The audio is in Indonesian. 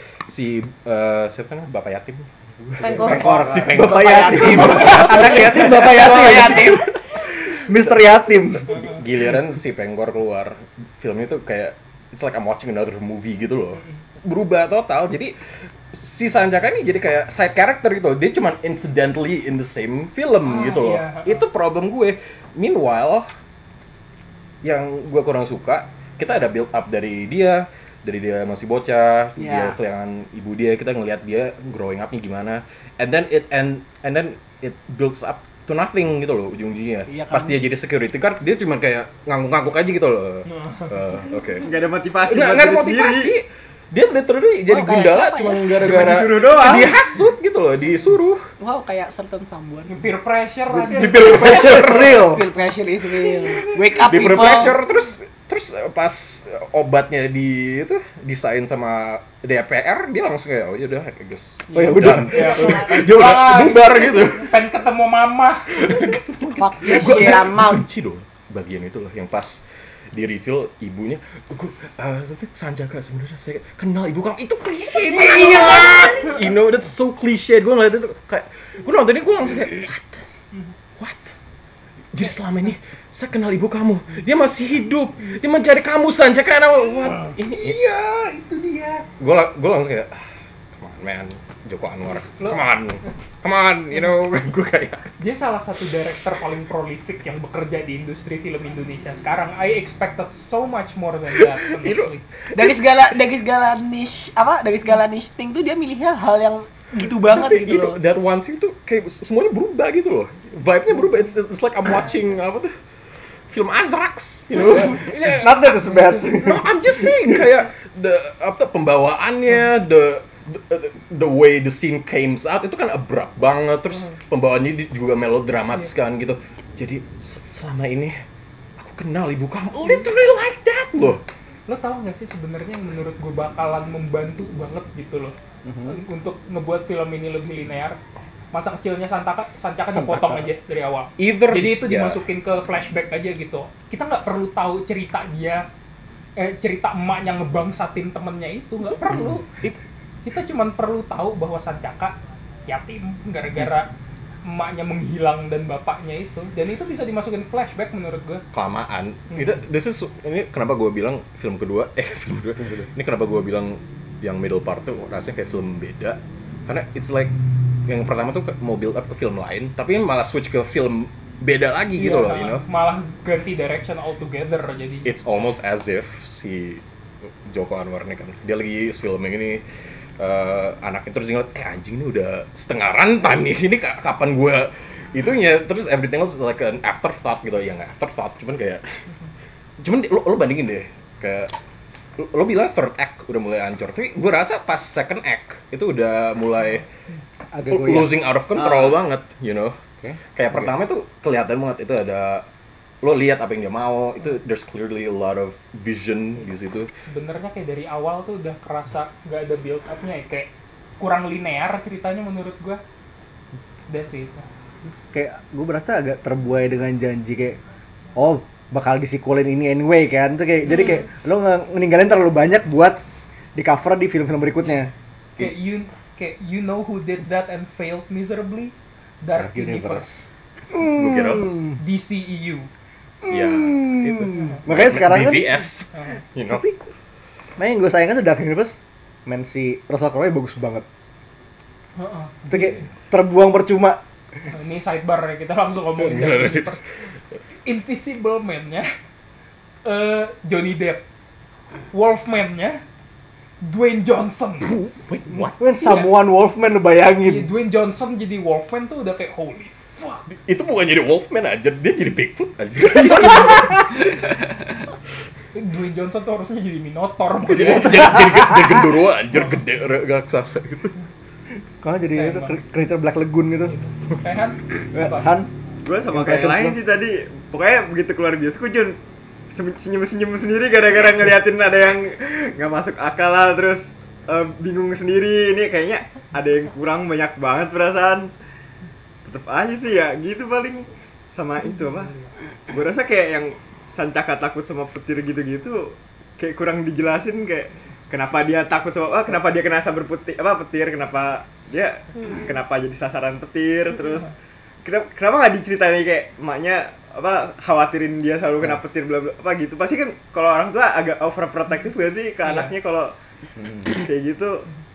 si eh, siapa namanya bapak yatim, Iya. Pengkor. si pengkor Bapak yatim. Anak yatim, bapak yatim. Mister yatim. giliran si Pengkor keluar film itu kayak it's like I'm watching another movie gitu loh berubah total jadi si Sanjaka ini jadi kayak side character gitu dia cuman incidentally in the same film Ah, gitu loh iya. itu problem gue meanwhile yang gue kurang suka kita ada build up dari dia dari dia masih bocah dia Iya. kehilangan ibu dia kita ngelihat dia growing upnya gimana and then it and and then it builds up to nothing gitu loh ujung-ujungnya Iya kan. pas dia jadi security guard dia cuma kayak ngangguk-ngangguk aja gitu loh Eh, oke Gak ada motivasi nggak buat nggak ada diri motivasi sendiri. Oh, dia literally jadi kayak gundala siapa cuma ya? gara-gara Cuma disuruh doang. dihasut gitu loh disuruh Wow, kayak certain someone. peer pressure ada. Pressure real. Peer pressure is real. Wake up di people. pressure terus terus eh, pas eh, obatnya di itu desain sama DPR dia langsung kayak oh ya udah I guess Oh ya udah. Ya, dia udah bubar gitu pengen ketemu mama. Fuck Iya, this shit, I'm out. benci dong bagian itu loh yang pas di reveal ibunya gue Sanjaka sebenarnya saya kenal ibu kamu itu klise Iya. banget you know that's so cliche gue ngeliat itu kayak gue nontonnya gue langsung kayak what what jadi selama ini saya kenal ibu kamu dia masih hidup dia mencari kamu Sanjaka and I- what ini iya itu dia gue gue langsung kayak "Ah, come on man Joko Anwar come on come on you know gue kayak Dia salah satu director paling prolific yang bekerja di industri film Indonesia sekarang. I expected so much more than that, honestly. Dari segala dari segala niche apa dari segala niche thing tuh dia milihnya hal yang gitu banget Tapi, gitu you know, loh. That one scene tuh kayak s- semuanya berubah gitu loh. Vibe-nya berubah. It's, it's like I'm watching apa tuh film Azrax, you know. Yeah, Not that is bad. no, I'm just saying kayak the apa tuh, pembawaannya, the, the the way the scene came out itu kan abrupt banget terus pembawaannya di- juga melodramatis kan gitu. Jadi se- selama ini aku kenal ibu kamu literally like that loh. lo tau gak sih sebenarnya yang menurut gue bakalan membantu banget gitu loh Hmm? untuk ngebuat film ini lebih linear masa kecilnya Santaka Sancaka dipotong aja dari awal Either jadi itu ya. dimasukin ke flashback aja gitu kita nggak perlu tahu cerita dia eh, cerita emaknya ngebangsatin temennya itu nggak perlu Hmm. It- kita cuman perlu tahu bahwa Sancaka yatim gara-gara Hmm. emaknya menghilang dan bapaknya itu dan itu bisa dimasukin flashback menurut gue kelamaan Hmm. itu this is ini kenapa gue bilang film kedua eh film kedua ini kenapa gue bilang yang middle part tuh rasanya kayak film beda karena it's like yang pertama tuh ke- mau build up ke film lain tapi ini malah switch ke film beda lagi gitu Iya, loh you know Iya. malah ganti direction altogether jadi it's almost as if si Joko Anwar ini kan dia lagi filming ini eh, anaknya terus ngeliat eh anjing ini udah setengah runtime nih ini ka- kapan gue itunya terus everything else is like an afterthought gitu ya nggak afterthought cuman kayak cuman di- lo, lo bandingin deh kayak lo, lo bilang third act udah mulai hancur tapi gue rasa pas second act itu udah mulai Agak lo- goyah. losing out of control banget you know kayak pertama itu kelihatan banget itu ada lo lihat apa yang dia mau itu there's clearly a lot of vision di situ sebenarnya kayak dari awal tuh udah kerasa nggak ada build upnya ya kayak kurang linear ceritanya menurut gua udah sih itu kayak gue berasa agak terbuai dengan janji kayak oh bakal disikulin ini anyway kan Itu kayak jadi kayak lo nge- ninggalin terlalu banyak buat di cover di film-film berikutnya kayak Iya. you kayak you know who did that and failed miserably Dark Dark Universe, gue kira DCEU ya Hmm. itu Gitu. makanya sekarang kan BVS Eh, you know nah yang gue sayangkan tuh Dark Universe main si Russell Crowe bagus banget heeh. itu kayak Iya. terbuang percuma uh, ini sidebar ya kita langsung ngomongin Iya. Dark Universe Invisible Man-nya eh, Johnny Depp Wolfman-nya Dwayne Johnson wait what when someone Wolfman lo bayangin Iya, Dwayne Johnson jadi Wolfman tuh udah kayak holy fuck itu bukan jadi Wolfman aja dia jadi Bigfoot aja Dwayne Johnson tuh harusnya jadi Iya. Minotaur gitu ya. bukan jadi Wolfman. jadi, jadi gendurwo anjir gede re- raksasa gitu karena jadi Sayang itu banget. creature Black Lagoon gitu Eh, Han? Eh, Apa? Han Gue sama kayak yang Impressions lain lo. sih tadi. Pokoknya begitu keluar bioskop Jun se- senyum-senyum sendiri gara-gara ngeliatin ada yang nggak masuk akal lah terus eh, bingung sendiri ini kayaknya ada yang kurang banyak banget perasaan tetep aja sih ya gitu paling sama itu apa gue rasa kayak yang Sancaka takut sama petir gitu-gitu kayak kurang dijelasin kayak kenapa dia takut sama ah, kenapa dia kena saber petir apa petir kenapa dia kenapa jadi sasaran petir terus kita kenapa nggak diceritain kayak emaknya apa khawatirin dia selalu kena petir bla bla apa gitu pasti kan kalau orang tua agak overprotective gak sih ke anaknya kalau kayak gitu